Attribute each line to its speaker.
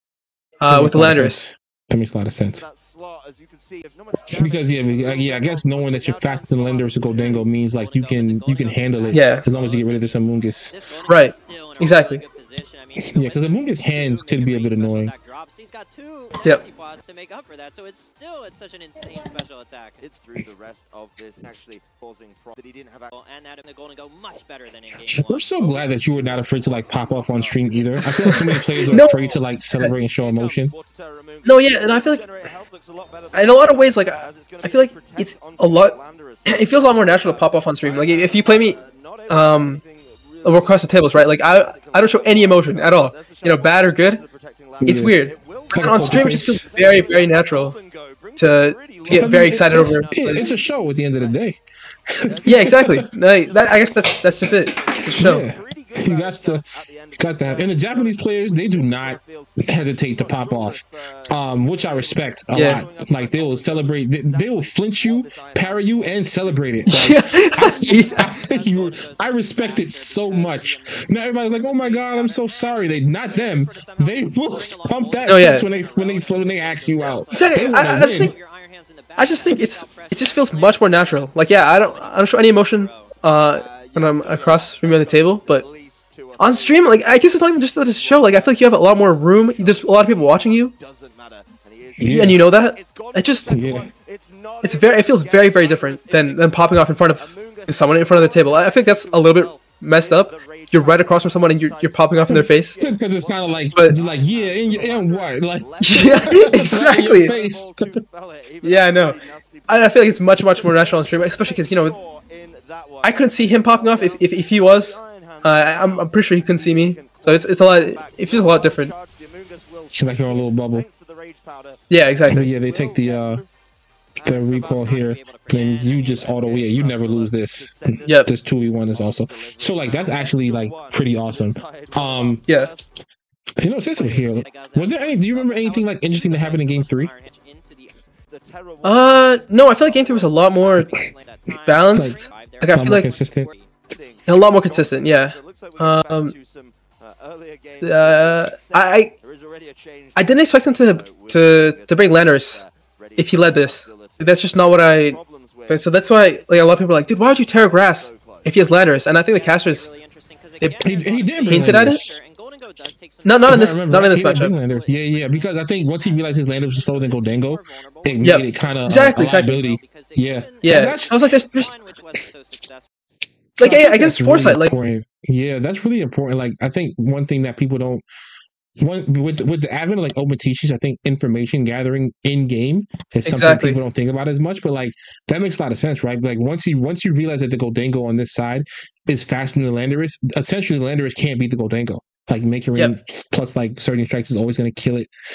Speaker 1: Uh, with the
Speaker 2: makes a lot of
Speaker 1: Landorus.
Speaker 2: That makes a lot of sense.
Speaker 3: That slot, as you can see, if not much
Speaker 2: Because yeah, we- uh, yeah, I guess knowing that you're faster than Landorus to Gholdengo means like you can you can handle it.
Speaker 1: Yeah.
Speaker 2: As long as you get rid of this Amoonguss.
Speaker 4: this
Speaker 1: Right.
Speaker 4: Go's still in a
Speaker 1: Exactly.
Speaker 4: yeah, because position. I mean,
Speaker 2: Yeah, 'cause the
Speaker 4: even
Speaker 2: Mungus hands could be a bit annoying.
Speaker 4: Attack drops, he's got two
Speaker 1: Yep.
Speaker 4: Nasty Plots to make up for that, so it's still it's such an insane special attack.
Speaker 3: It's through the rest of this actually causing pro that he didn't have. ac-
Speaker 4: And that in the Gholdengo much better than in game
Speaker 2: We're
Speaker 4: one.
Speaker 2: so glad that you were not afraid to like pop off on stream either. I feel like so many players are
Speaker 1: No.
Speaker 2: afraid to like celebrate and show emotion.
Speaker 1: No, yeah, and I feel like in a lot of ways, like I, I feel like it's a lot. It feels a lot more natural to pop off on stream. Like if you play me, um, across the tables, right? Like I, I don't show any emotion at all. You know, bad or good. It's weird. And on stream, it just feels very, very natural to to get very excited
Speaker 2: it's,
Speaker 1: over.
Speaker 2: it- it's a show at the end of the day.
Speaker 1: Yeah, exactly. No, that, I guess that's that's just it. It's a show.
Speaker 2: Yeah. You got to got that. And the Japanese players, they do not hesitate to pop off, um, which I respect a
Speaker 1: Yeah.
Speaker 2: lot. Like they will celebrate, they, they will flinch you, parry you, and celebrate it. Like, I, you- I respect it so much. Now everybody's like, "Oh my god, I'm so sorry." They not them. They will pump that
Speaker 1: Oh, yeah.
Speaker 2: when they when they when they ask you out. They
Speaker 1: I- I just think- I just think it's it just feels much more natural. Like yeah, I don't I don't show any emotion uh when I'm across from you on the table, but on stream, like I guess it's not even just that it's a show. Like I feel like you have a lot more room. There's a lot of people watching you,
Speaker 3: And,
Speaker 2: Yeah.
Speaker 1: and you know that.
Speaker 3: It's gone
Speaker 1: It just
Speaker 2: Yeah.
Speaker 3: It's not
Speaker 1: it's
Speaker 3: a
Speaker 1: very it feels very very different than than popping off in front of someone in front of the table. I I think that's a little bit messed up. You're right across from someone and you're you're popping off in their face.
Speaker 2: Because it's kind of like,
Speaker 1: But-
Speaker 2: like yeah, and, and what? Like,
Speaker 1: Yeah,
Speaker 2: Your
Speaker 1: exactly. Yeah, I know. I, I feel like it's much much more natural on stream, especially because you know I couldn't see him popping off if if, if he was. Uh, I'm I'm pretty sure he couldn't see me. So it's it's a lot. It feels a lot different.
Speaker 2: It's like a little bubble.
Speaker 1: Yeah, exactly.
Speaker 2: yeah, they take the uh the recall here, and you just auto yeah, you never lose this.
Speaker 1: Yep.
Speaker 2: This two v one is also so like that's actually like pretty awesome. Um,
Speaker 1: Yeah.
Speaker 2: you know, since we're here, was there any? Do you remember anything like interesting that happened in game three?
Speaker 1: Uh, no, I feel like game three was a lot more balanced. Like I
Speaker 2: Not
Speaker 1: feel like
Speaker 2: consistent.
Speaker 1: A lot more consistent. Yeah. Um, Uh, I I didn't expect him to to to bring Landorus if he led this. That's just not what I. So that's why like a lot of people are like, dude, why would you Tera Grass if he has Landorus? And I think the casters,
Speaker 2: He, he did bring
Speaker 1: Hinted at it?
Speaker 2: Landorus.
Speaker 1: no, not in this, not in this
Speaker 2: he
Speaker 1: matchup.
Speaker 2: Landorus. Yeah, yeah, because I think once he realized his Landorus was slower than Gholdengo, it made
Speaker 1: Yep.
Speaker 2: it kind of
Speaker 1: Exactly,
Speaker 2: a
Speaker 1: exactly.
Speaker 2: Yeah.
Speaker 1: Yeah, I was like, there's, there's
Speaker 2: So
Speaker 1: like,
Speaker 2: think
Speaker 1: I guess foresight,
Speaker 2: really
Speaker 1: like,
Speaker 2: important. yeah, that's really important. Like, I think one thing that people don't one with with the advent of like open teachers, I think information gathering in game is something
Speaker 1: Exactly.
Speaker 2: people don't think about as much. But like that makes a lot of sense, right? Like once you once you realize that the Gholdengo on this side is faster than the Landorus, essentially the Landorus can't beat the Gholdengo. Like making
Speaker 1: Yep.
Speaker 2: plus like certain strikes is always going to kill it.